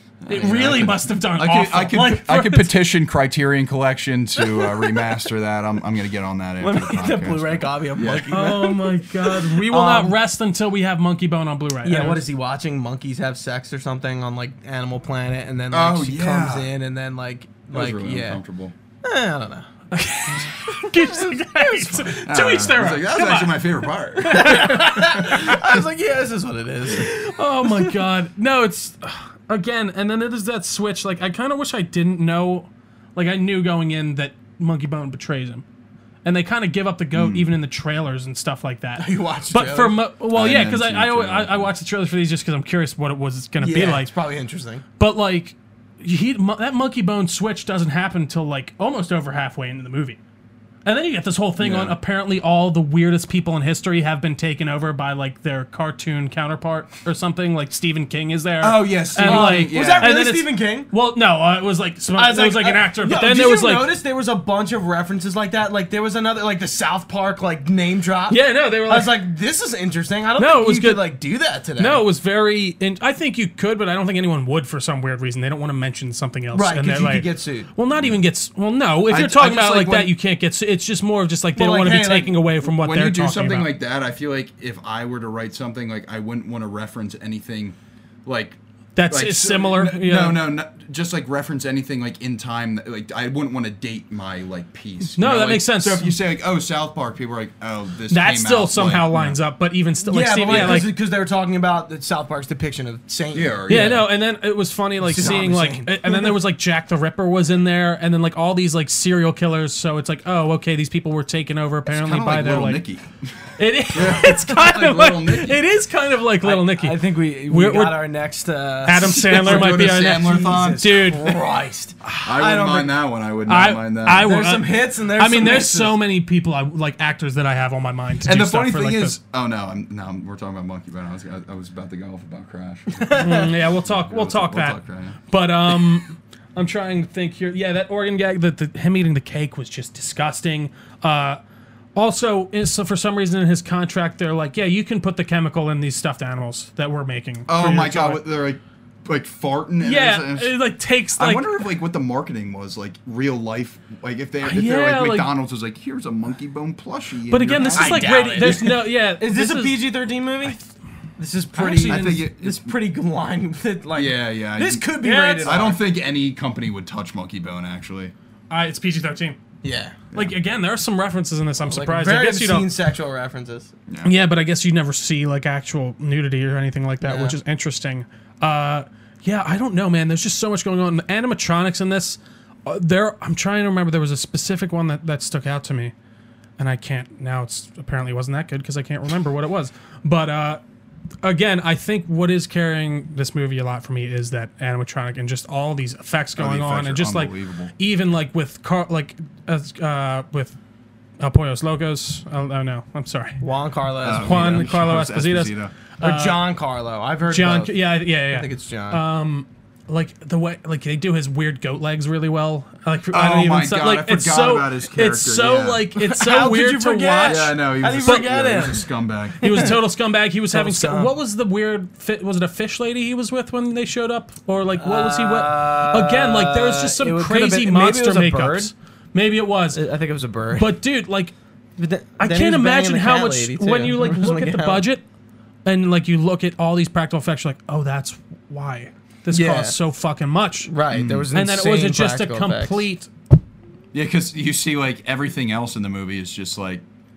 It yeah, I really could- must have done I could, awful. I could, Like, I could for- petition Criterion Collection to uh, remaster that. I'm, I'm gonna get on that after Let the me get the podcast. Blu-ray copy of Monkey. Oh my god, we will Um, not rest until we have Monkey Bone on Blu-ray. Yeah, what is he watching? Monkeys have sex or something on like Animal Planet, and then like, Oh, she yeah. comes in, and then like That was like really yeah, uncomfortable. Eh, I don't know. it? to each their I was own. like, Uh, that was Come actually on. my favorite part. I was like, yeah, this is what it is. Oh my god, no, it's again, and then it is that switch. Like, I kind of wish I didn't know. Like, I knew going in that Monkey Bone betrays him, and they kind of give up the Hmm. goat even in the trailers and stuff like that. You watched, But Joe? for mo- well, I yeah, haven't because I seen I, the always, I trailer. I watch the trailers for these just because I'm curious what it was going to yeah, be like. it's probably interesting. But like, he mo- that monkey bone switch doesn't happen till like almost over halfway into the movie, and then you get this whole thing Yeah. on apparently all the weirdest people in history have been taken over by like their cartoon counterpart or something. Like Stephen King is there. Oh, yeah, Stephen and, King, like, yeah. Was and that really then it's- Stephen King? Well, no, uh, it was like some, it was like an uh, actor, but yo, then did there was you like notice there was a bunch of references like that. Like there was another like the South Park like name drop. yeah, no, they were I like, was like, this is interesting. I don't No, think it was you good. could like do that today. No, it was very. And I think you could, but I don't think anyone would for some weird reason. They don't want to mention something else. Right, and 'cause they're you could like- get sued. Well, not even get. s- Well, no. If I- you're talking I just about like, like when- that, you can't get. su- It's just more of just like they don't Well, like, want to hey, be like, taking away from what when they're you do talking something about. like that, I feel like if I were to write something like I wouldn't want to reference anything like That's like is so- similar. n- yeah. No, no, no, just like reference anything like in time. that- Like I wouldn't want to date my like piece. you No, know, that like, makes sense. So if you say like oh South Park, people are like oh this. That came still out, somehow like, lines up, but even still, like, yeah, Steve, because yeah, like, they were talking about the South Park's depiction of Saint. Yeah, or- yeah, no. And then it was funny, like It's not seeing the like, same. a- and then there was like Jack the Ripper was in there, and then like all these like serial killers. So it's like, oh, okay, these people were taken over apparently Kinda by like their Little like. Nicky. It is. It's kind of like. Little Nicky. It is kind of like Little Nicky. I think we we We're- got we're- our next uh, Adam Sandler We're might doing be a our next. Sandler-thon. Dude. Christ. I wouldn't don't mind rec- that one. I would not I, mind that. I one. There's I- some hits and there's Uh, I mean, some there's misses. so many people I like actors that I have on my mind. To and do the funny stuff for, thing like, is, oh no, I'm, no, I'm- we're talking about Monkey Bone. I was, I, I was about to go off about Crash. the- Mm, yeah, we'll talk. We'll We'll talk talk- we'll that. talk right now. but um, I'm trying to think here. Yeah, that Oregon gag, that the, him eating the cake was just disgusting. Uh, also, is, so for some reason in his contract, they're like, yeah, you can put the chemical in these stuffed animals that we're making. for oh your my child." god, what- they're like, like farting. And Yeah, it's- it's- it like takes I like wonder if like what the marketing was like real life like if they if yeah, they're like like- McDonald's was like here's a monkey bone plushie. But again, this is I like doubt radi- it. there's no yeah. Is this, a PG-13 movie? this is pretty. actually I think it- this is pretty line with it, like. Yeah, yeah, This you- could be Yeah, rated. it's- I don't think any company would touch monkey bone actually. Uh, it's PG thirteen. Yeah. Like again, there are some references in this. I'm Like surprised. very I guess you obscene don't. sexual references. Yeah, but I guess you never see like actual nudity or anything like that, Yeah. which is interesting. Uh, yeah, I don't know, man. There's just so much going on. The animatronics in this, uh, there. I'm trying to remember. There was a specific one that that stuck out to me, and I can't now. It's apparently wasn't that good because I can't remember what it was. But uh, again, I think what is carrying this movie a lot for me is that animatronic and just all these effects going Oh, effects on, are and just like unbelievable. even like with car like as uh, with. El Pollos Locos. Oh, oh no, I'm sorry. Juan Carlos Oh. Juan- Carlo Esposito's- or John Carlo. I've heard Uh, John, both. yeah, Uh, yeah, yeah. I think it's John. like the way, like they do his weird goat legs really well. Like I Oh don't even my stop- God, like I it's forgot so about his character, it's so yeah. like it's How so could weird you to forget? watch. Yeah, I know. He How was, do you a- forget yeah, he him? was a scumbag. He was a total scumbag. He was having se- scum. what was the weird fit? Was it a fish lady he was with when they showed up, or like what was he with? Again, like there was just Uh, some it could've crazy been- maybe it monster was a makeups. Maybe it was, I think it was a bird. but dude, like But th- I then he can't was banging imagine the how cat much lady, too. when you like It was look at the how- budget and like you look at all these practical effects, you're like, oh, that's why this Yeah. costs so fucking much. Right, there was an And then it was insane just a practical effects. complete Yeah, because you see, like everything else in the movie is just like